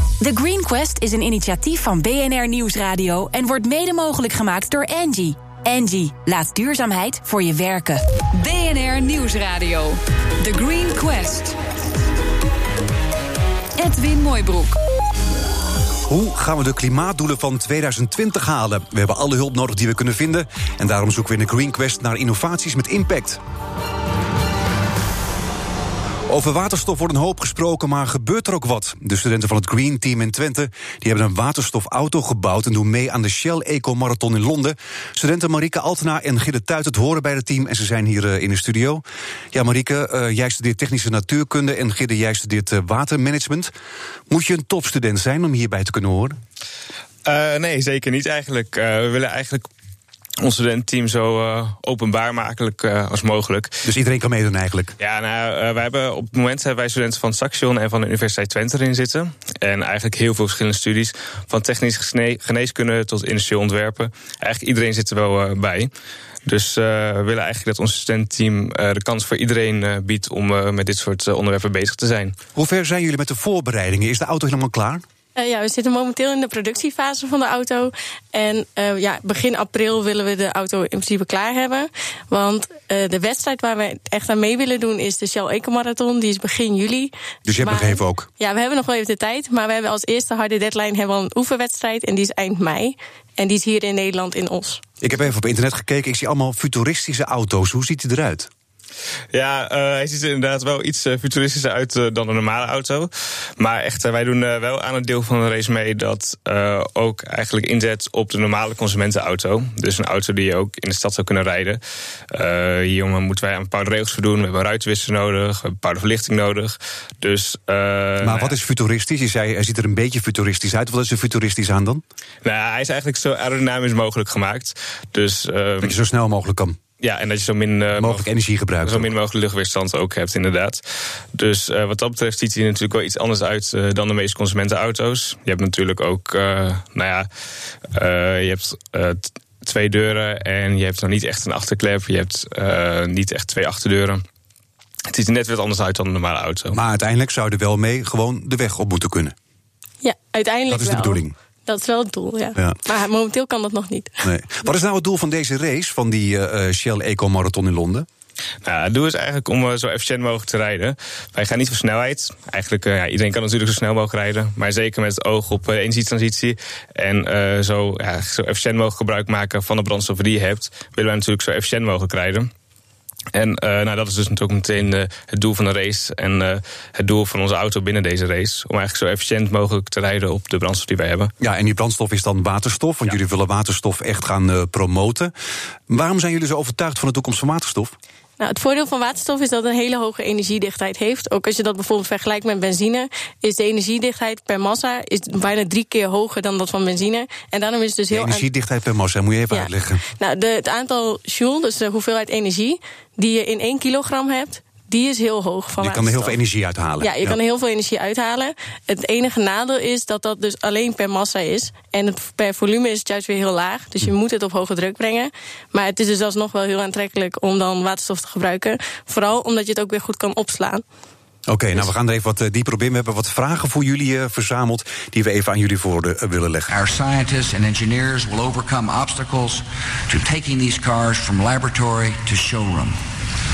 The Green Quest is een initiatief van BNR Nieuwsradio en wordt mede mogelijk gemaakt door Angie. Angie, laat duurzaamheid voor je werken. BNR Nieuwsradio. The Green Quest. Edwin Mooibroek. Hoe gaan we de klimaatdoelen van 2020 halen? We hebben alle hulp nodig die we kunnen vinden. En daarom zoeken we in de Green Quest naar innovaties met impact. Over waterstof wordt een hoop gesproken, maar gebeurt er ook wat? De studenten van het Green Team in Twente die hebben een waterstofauto gebouwd en doen mee aan de Shell Eco Marathon in Londen. Studenten Marike Altena en Gidde Tuit het horen bij het team en ze zijn hier uh, in de studio. Ja, Marike, uh, jij studeert technische natuurkunde en Gidde, jij studeert uh, watermanagement. Moet je een topstudent zijn om hierbij te kunnen horen? nee, zeker niet eigenlijk. we willen eigenlijk ons studentteam zo uh, openbaar makelijk uh, als mogelijk. Dus iedereen kan meedoen eigenlijk? Ja, nou, uh, wij hebben op het moment hebben wij studenten van Saxion en van de Universiteit Twente erin zitten. En eigenlijk heel veel verschillende studies. Van technische geneeskunde tot industrieel ontwerpen. Eigenlijk iedereen zit er wel bij. Dus we willen eigenlijk dat ons studentteam de kans voor iedereen biedt om met dit soort onderwerpen bezig te zijn. Hoe ver zijn jullie met de voorbereidingen? Is de auto helemaal klaar? Uh, ja, we zitten momenteel in de productiefase van de auto. En uh, ja, begin april willen we de auto in principe klaar hebben. Want uh, de wedstrijd waar we echt aan mee willen doen is de Shell Eco Marathon. Die is begin juli. Dus je hebt maar, nog even ook? Ja, we hebben nog wel even de tijd. Maar we hebben als eerste harde deadline hebben we een oefenwedstrijd. En die is eind mei. En die is hier in Nederland in Os. Ik heb even op internet gekeken. Ik zie allemaal futuristische auto's. Hoe ziet hij eruit? Ja, uh, hij ziet er inderdaad wel iets uh, futuristischer uit uh, dan een normale auto. Maar echt, wij doen wel aan het deel van de race mee dat ook eigenlijk inzet op de normale consumentenauto. Dus een auto die je ook in de stad zou kunnen rijden. hier moeten wij een bepaalde regels voor doen. We hebben ruitwissen nodig, we hebben bepaalde verlichting nodig. Dus, maar wat is futuristisch? Je zei, hij ziet er een beetje futuristisch uit. Wat is er futuristisch aan dan? Nou, hij is eigenlijk zo aerodynamisch mogelijk gemaakt. Dus, dat je zo snel mogelijk kan. Ja, en dat je zo min uh, mogelijk energie gebruikt. Zo min mogelijk luchtweerstand ook hebt, inderdaad. Dus uh, wat dat betreft ziet hij natuurlijk wel iets anders uit uh, dan de meeste consumentenauto's. Je hebt natuurlijk ook, nou ja, je hebt twee deuren en je hebt nog niet echt een achterklep. Je hebt niet echt twee achterdeuren. Het ziet er net wat anders uit dan een normale auto. Maar uiteindelijk zou je er wel mee gewoon de weg op moeten kunnen. Ja, uiteindelijk Dat is de bedoeling. Dat is wel het doel, ja. Ja. Maar momenteel kan dat nog niet. Nee. Wat is nou het doel van deze race, van die uh, Shell Eco Marathon in Londen? Nou, het doel is eigenlijk om uh, zo efficiënt mogelijk te rijden. Wij gaan niet voor snelheid. Eigenlijk, uh, ja, iedereen kan natuurlijk zo snel mogelijk rijden. Maar zeker met het oog op uh, energietransitie. En zo, ja, zo efficiënt mogelijk gebruik maken van de brandstoffen die je hebt. Willen wij natuurlijk zo efficiënt mogelijk rijden. En uh, nou, dat is dus natuurlijk meteen uh, het doel van de race. En uh, het doel van onze auto binnen deze race. Om eigenlijk zo efficiënt mogelijk te rijden op de brandstof die wij hebben. Ja, en die brandstof is dan waterstof. Want ja. jullie willen waterstof echt gaan promoten. Waarom zijn jullie zo overtuigd van de toekomst van waterstof? Nou, het voordeel van waterstof is dat het een hele hoge energiedichtheid heeft. Ook als je dat bijvoorbeeld vergelijkt met benzine, is de energiedichtheid per massa is bijna drie keer hoger dan dat van benzine. En daarom is het dus heel. De energiedichtheid per massa, moet je even ja. uitleggen. Nou, de, het aantal joule, dus de hoeveelheid energie die je in 1 kilogram hebt, die is heel hoog van Je kan er heel veel energie uithalen. Ja, je ja. kan er heel veel energie uithalen. Het enige nadeel is dat dat dus alleen per massa is. En het, per volume is het juist weer heel laag. Dus je hm. moet het op hoge druk brengen. Maar het is dus alsnog wel heel aantrekkelijk om dan waterstof te gebruiken. Vooral omdat je het ook weer goed kan opslaan. Oké, okay, nou we gaan er even wat uh, dieper op in. We hebben wat vragen voor jullie uh, verzameld die we even aan jullie voor uh, willen leggen. Our scientists and engineers will overcome obstacles to taking these cars from laboratory to showroom.